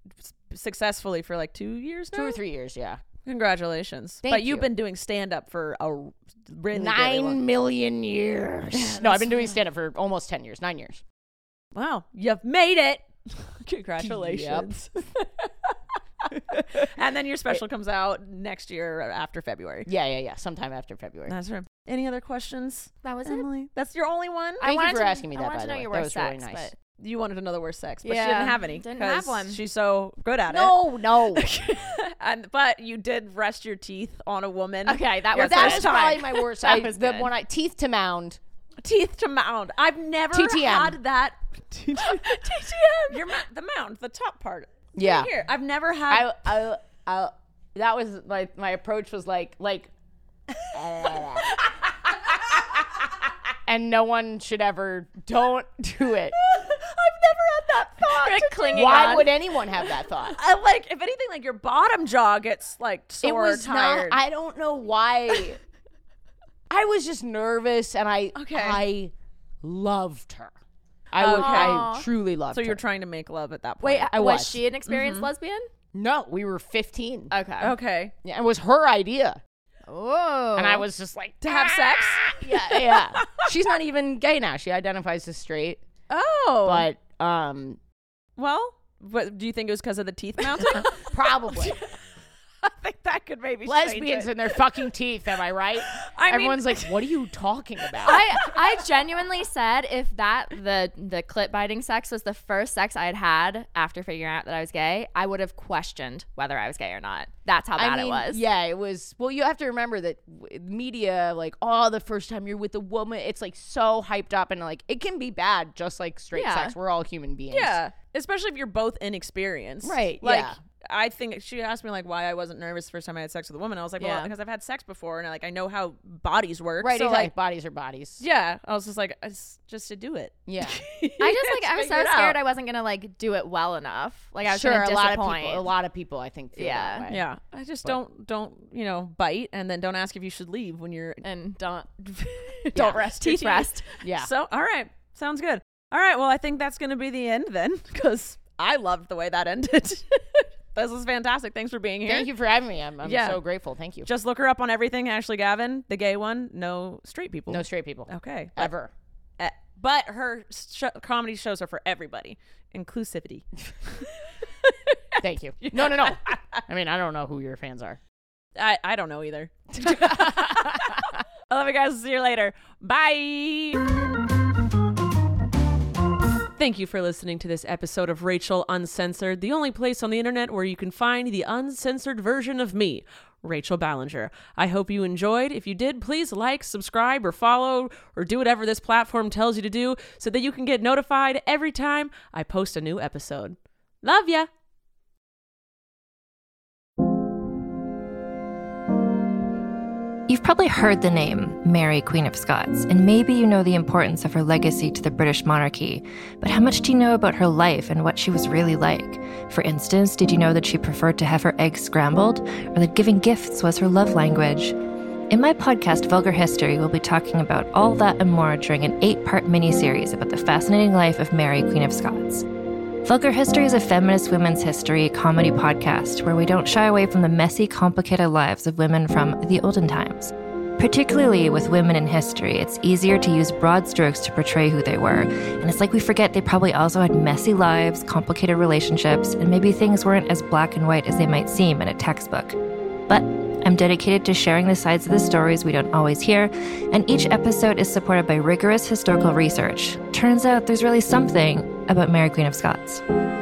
s- successfully for like two years now. two or three years. Yeah, Congratulations. Thank but you've you. been doing stand up for a r- really really long- nine million years. no, I've been doing stand up for almost ten years. Nine years. Wow, you've made it. Congratulations. and then your special comes out next year or after February. Yeah, yeah, yeah. Sometime after February. That's right. Any other questions? That was it. Emily, that's your only one. Thank you wanted for to- asking me I that. wanted By to the know way, your that worst was really sex, nice. you wanted another word sex, but she Yeah, didn't have any. didn't have 'cause one. She's so good at No, no. it. and but you did rest your teeth on a woman. Okay, that Your was that good. was first time. probably my worst. That I, was the good. one I teeth to mound. teeth to mound. I've never TTM. had that. TTM. Your mou- the mound, the top part. Right Yeah. here. I've never had. Um, I, I, I, that was like my approach was like like. and no one should ever. Don't do it. I've never had that thought. You're to clinging Why on. would anyone have that thought? I Uh, like if anything, like your bottom jaw gets like sore, it was tired. not. I don't know why. I was just nervous, and I Okay. I loved her. I would, I Okay. truly loved so her. you're trying to make love at that point. Wait, I was. was. Mm-hmm. Oh. she an experienced lesbian? no, we were 15. Uh, Okay. okay. Yeah, it was her idea, Oh. and I was just like, To have sex? yeah, yeah. She's not even gay now. She identifies as straight, Oh, but um, well. But do you think it was because of the teeth mountain? probably I think that could maybe change lesbians it. and their fucking teeth. Am I right? I mean- Everyone's like, "What are you talking about?" I I genuinely said if that the the clit biting sex was the first sex I had had after figuring out that I was gay, I would have questioned whether I was gay or not. That's how bad I mean, it was. Yeah, it was. Well, you have to remember that w- media, like, oh, the first time you're with a woman, it's like so hyped up, and like it can be bad, just like straight Yeah. sex. We're all human beings. Yeah, especially if you're both inexperienced. Right, Like, yeah. I think she asked me like why I wasn't nervous the first time I had sex with a woman. I was like, well, Yeah. because I've had sex before and I, like I know how bodies work. right. So exactly. like, bodies are bodies. yeah, I was just like, it's just to do it. Yeah. I just like I was Figure so it scared out. I wasn't gonna like do it well enough. Like I was sure, gonna a lot of disappoint. people. A lot of people, I think. Feel Yeah. That way. yeah, I just don't don't you know bite and then don't ask if you should leave when you're and don't don't rest teeth TT. rest. Yeah. So all right, sounds good. All right, well I think that's gonna be the end then because I loved the way that ended. this was fantastic. Thanks for being here. Thank you for having me. I'm, I'm Yeah. so grateful. Thank you. Just look her up on everything, Ashley Gavin, the gay one. No straight people. no straight Oh. people Okay. But, ever. eh, but her sh- comedy shows are for everybody. Inclusivity. Thank you. No, no, no. I mean, I don't know who your fans are. I, I don't know either. I love you guys. See you later. Bye. Thank you for listening to this episode of Rachel Uncensored, the only place on the internet where you can find the uncensored version of me, Rachel Ballinger. I hope you enjoyed. If you did, please like, subscribe, or follow, or do whatever this platform tells you to do so that you can get notified every time I post a new episode. Love ya! You've probably heard the name Mary, Queen of Scots, and maybe you know the importance of her legacy to the British monarchy. But how much do you know about her life and what she was really like? For instance, did you know that she preferred to have her eggs scrambled, or that giving gifts was her love language? In my podcast, Vulgar History, we'll be talking about all that and more during an eight part miniseries about the fascinating life of Mary, Queen of Scots. Vulgar History is a feminist women's history comedy podcast where we don't shy away from the messy, complicated lives of women from the olden times. Particularly with women in history, it's easier to use broad strokes to portray who they were, and it's like we forget they probably also had messy lives, complicated relationships, and maybe things weren't as black and white as they might seem in a textbook. But I'm dedicated to sharing the sides of the stories we don't always hear, and each episode is supported by rigorous historical research. Turns out there's really something about Mary Queen of Scots.